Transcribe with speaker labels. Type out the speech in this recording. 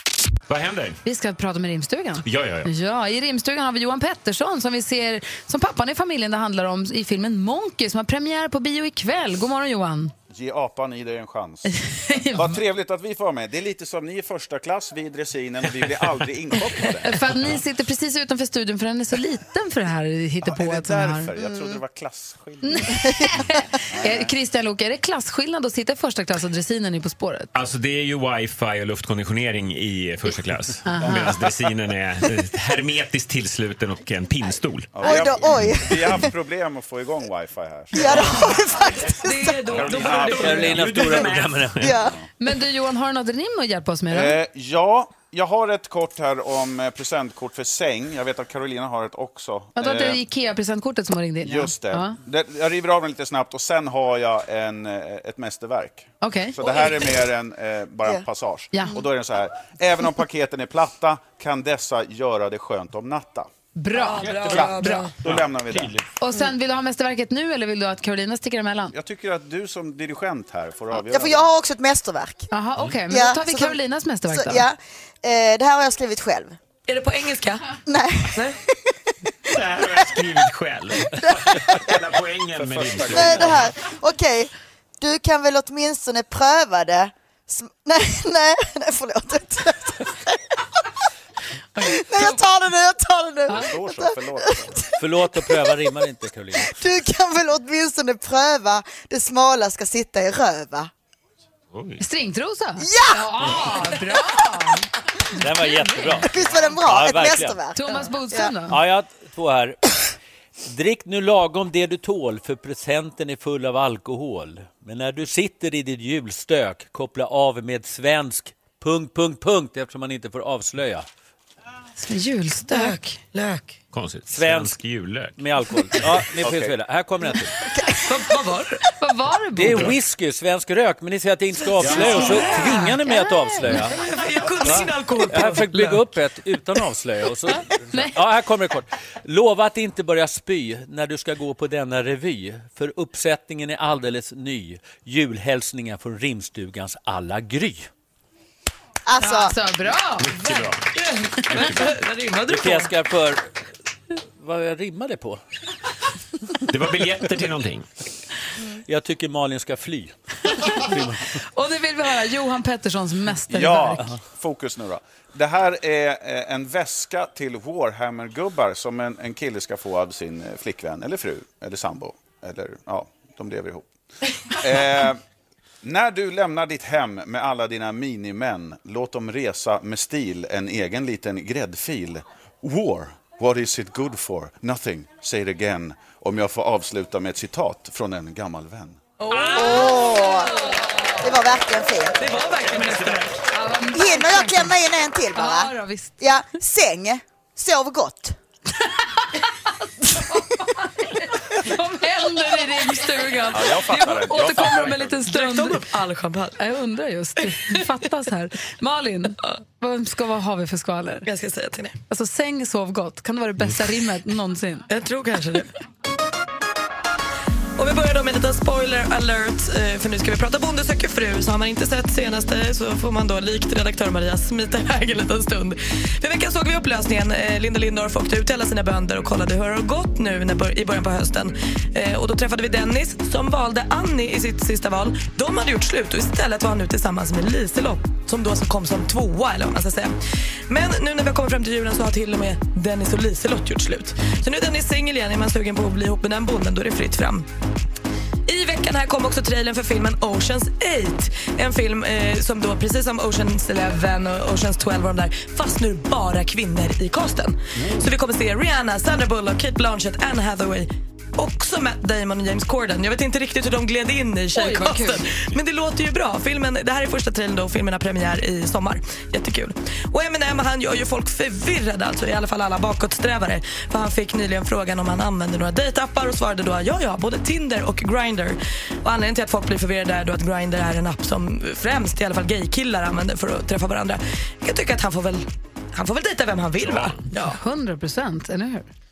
Speaker 1: Vad händer?
Speaker 2: Vi ska prata med rimstugan.
Speaker 1: Ja, ja, ja.
Speaker 2: Ja, i rimstugan har vi Johan Pettersson som vi ser som pappan i familjen det handlar om i filmen Monkey som har premiär på bio ikväll. God morgon Johan.
Speaker 3: Ge apan i dig en chans. Vad trevligt att vi får vara med. Det är lite som ni i första klass, vi i dressinen och vi blir aldrig inkopplade.
Speaker 2: För att ni sitter precis utanför studion för den är så liten för det här hittepået som vi har.
Speaker 3: Därför. Jag trodde det var klasskillnad.
Speaker 2: Eh, Christian Luuk, är det klasskillnad att sitta i första klass och dressinen är På spåret?
Speaker 1: Alltså det är ju wifi och luftkonditionering i första klass.
Speaker 2: Aha.
Speaker 1: Medan dressinen är eh, hermetiskt tillsluten och en pinnstol.
Speaker 3: vi, har,
Speaker 4: då, oj.
Speaker 3: vi har haft problem att få igång wifi här.
Speaker 4: Ja, det har vi faktiskt.
Speaker 3: Carolina,
Speaker 5: Carolinas stora
Speaker 3: Ja.
Speaker 5: programledare.
Speaker 4: Ja.
Speaker 2: Men du Johan, har du något rim att hjälpa oss med? Då?
Speaker 3: Eh, ja, jag har ett kort här om eh, presentkort för säng. Jag vet att Carolina har ett också.
Speaker 2: Ja, då var
Speaker 3: Eh,
Speaker 2: det Ikea-presentkortet som ringde in. ja.
Speaker 3: Just det.
Speaker 2: Ja.
Speaker 3: det. Jag river av den lite snabbt och sen har jag en, eh, ett mästerverk.
Speaker 2: Okej.
Speaker 3: Så det här är mer än eh, bara en
Speaker 2: Ja.
Speaker 3: passage.
Speaker 2: Ja.
Speaker 3: Och då är den så här. Även om paketen är platta kan dessa göra det skönt om natta.
Speaker 2: Bra.
Speaker 3: Platt. Då lämnar vi det.
Speaker 2: Och sen, vill du ha mästerverket nu eller vill du att Carolina sticker emellan?
Speaker 3: Jag tycker att du som dirigent här får avgöra.
Speaker 4: Ja, för jag har också ett mästerverk. Mm.
Speaker 2: Jaha, okej. men då tar vi
Speaker 4: så-
Speaker 2: Carolinas mästerverk
Speaker 4: så-
Speaker 2: då.
Speaker 4: Ja, eh, det här har jag skrivit själv.
Speaker 6: Är det på engelska?
Speaker 4: Nej.
Speaker 1: Det här har jag skrivit själv. Hela poängen med din
Speaker 4: Nej, det här. Okej, du kan väl åtminstone pröva det. Sm- nej, nej, nej, förlåt. nej, jag tar det nu, jag tar det nu.
Speaker 5: Förlåt att pröva rimmar inte Karolina.
Speaker 4: Du kan väl åtminstone pröva det smala ska sitta i röva.
Speaker 2: Stringtrosa?
Speaker 4: Ja!
Speaker 2: bra.
Speaker 5: Den var jättebra.
Speaker 4: Visst var den bra?
Speaker 5: Ja,
Speaker 4: Ett
Speaker 5: verkligen.
Speaker 4: mästerverk.
Speaker 2: Thomas Bodström då?
Speaker 5: Ja, jag har två här. Drick nu lagom det du tål, för presenten är full av alkohol. Men när du sitter i ditt julstök, koppla av med svensk... Punkt, punkt, punkt, eftersom man inte får avslöja.
Speaker 2: Julstök.
Speaker 6: Lök.
Speaker 1: Konstigt.
Speaker 5: Svensk
Speaker 1: jullök.
Speaker 5: Med alkohol. Ja, ni får
Speaker 1: Okej.
Speaker 5: spela. Här kommer den till.
Speaker 2: Vad var det? Vad var det,
Speaker 5: Det är
Speaker 2: Bodström?
Speaker 5: whisky, svensk rök, men ni säger att jag inte ska avslöja och så tvingar ni mig att avslöja.
Speaker 6: Jag kunde sin alkohol.
Speaker 5: Jag har försökt bygga upp ett utan avslöja. Och så... ja, här kommer det kort. Lova att inte börja spy när du ska gå på denna revy, för uppsättningen är alldeles ny. Julhälsningar från rimstugans alla Gry.
Speaker 4: Alltså,
Speaker 2: bra.
Speaker 5: Mycket bra.
Speaker 6: Vad rimmade du
Speaker 5: Du
Speaker 6: på?
Speaker 5: fjäskar för... Vad jag rimmade på?
Speaker 1: Det var biljetter till någonting.
Speaker 5: Jag tycker Malin ska fly.
Speaker 2: Och nu vill vi höra Johan Petterssons mästerverk.
Speaker 3: Ja, fokus nu då. Det här är eh, en väska till Warhammer-gubbar som en, en kille ska få av sin eh, flickvän eller fru eller sambo. Eller ja, de lever ihop. Eh, när du lämnar ditt hem med alla dina minimän, låt dem resa med stil en egen liten gräddfil. War, what is it good for? Nothing, say it again. Om jag får avsluta med ett citat från en gammal vän.
Speaker 4: Åh, det var verkligen fint.
Speaker 6: Det var verkligen mästerverk.
Speaker 4: Hinner jag klämma in en till bara?
Speaker 2: Ja, då, visst.
Speaker 4: Ja, säng, sov gott.
Speaker 2: Vad händer i rimstugan?
Speaker 6: Ja, jag fattar det.
Speaker 2: Vi
Speaker 6: Jag fattar
Speaker 2: återkommer om
Speaker 6: det.
Speaker 2: en liten stund.
Speaker 6: Drack de upp all champagne?
Speaker 2: Jag undrar just. Det fattas här. Malin, vad, ska, vad har vi för skvaller?
Speaker 6: Jag ska säga till dig.
Speaker 2: Alltså, säng, sov gott. Kan det vara det bästa rimmet någonsin?
Speaker 6: Jag tror kanske det. Och vi börjar då med lite spoiler alert, eh, för nu ska vi prata Bonde söker fru. Så har man inte sett senaste så får man då likt redaktör Maria smita iväg en liten stund. För veckan såg vi upplösningen. Eh, Linda Lindorff åkte ut till alla sina bönder och kollade hur det har gått nu när, bör- i början på hösten. Eh, Och då träffade vi Dennis som valde Annie i sitt sista val. De hade gjort slut och istället var han nu tillsammans med Liselott som då alltså kom som tvåa eller vad man ska säga. Men nu när vi har kommit fram till julen så har till och med Dennis och Liselott gjort slut. Så nu är Dennis singel igen. Är man sugen på att bli ihop med den bonden då är det fritt fram. I veckan här kom också trailern för filmen Oceans 8. En film eh, som då precis som Oceans 11 och Oceans 12 och de där fast nu bara kvinnor i casten. Så vi kommer se Rihanna, Sandra Bullock, Kate Blanchett, Anne Hathaway Också Matt Damon och James Corden. Jag vet inte riktigt hur de gled in i tjejcasten. Men det låter ju bra. Filmen, det här är första trailern då och filmen har premiär i sommar. Jättekul. Och Eminem han gör ju folk förvirrade, alltså i alla fall alla bakåtsträvare. För han fick nyligen frågan om han använde några dejtappar och svarade då ja, ja, både Tinder och Grindr. Och anledningen till att folk blir förvirrade är då att Grindr är en app som främst i alla fall gaykillar använder för att träffa varandra. Jag tycker att han får väl, han får väl dejta vem han vill va? Ja.
Speaker 2: 100 procent, eller hur?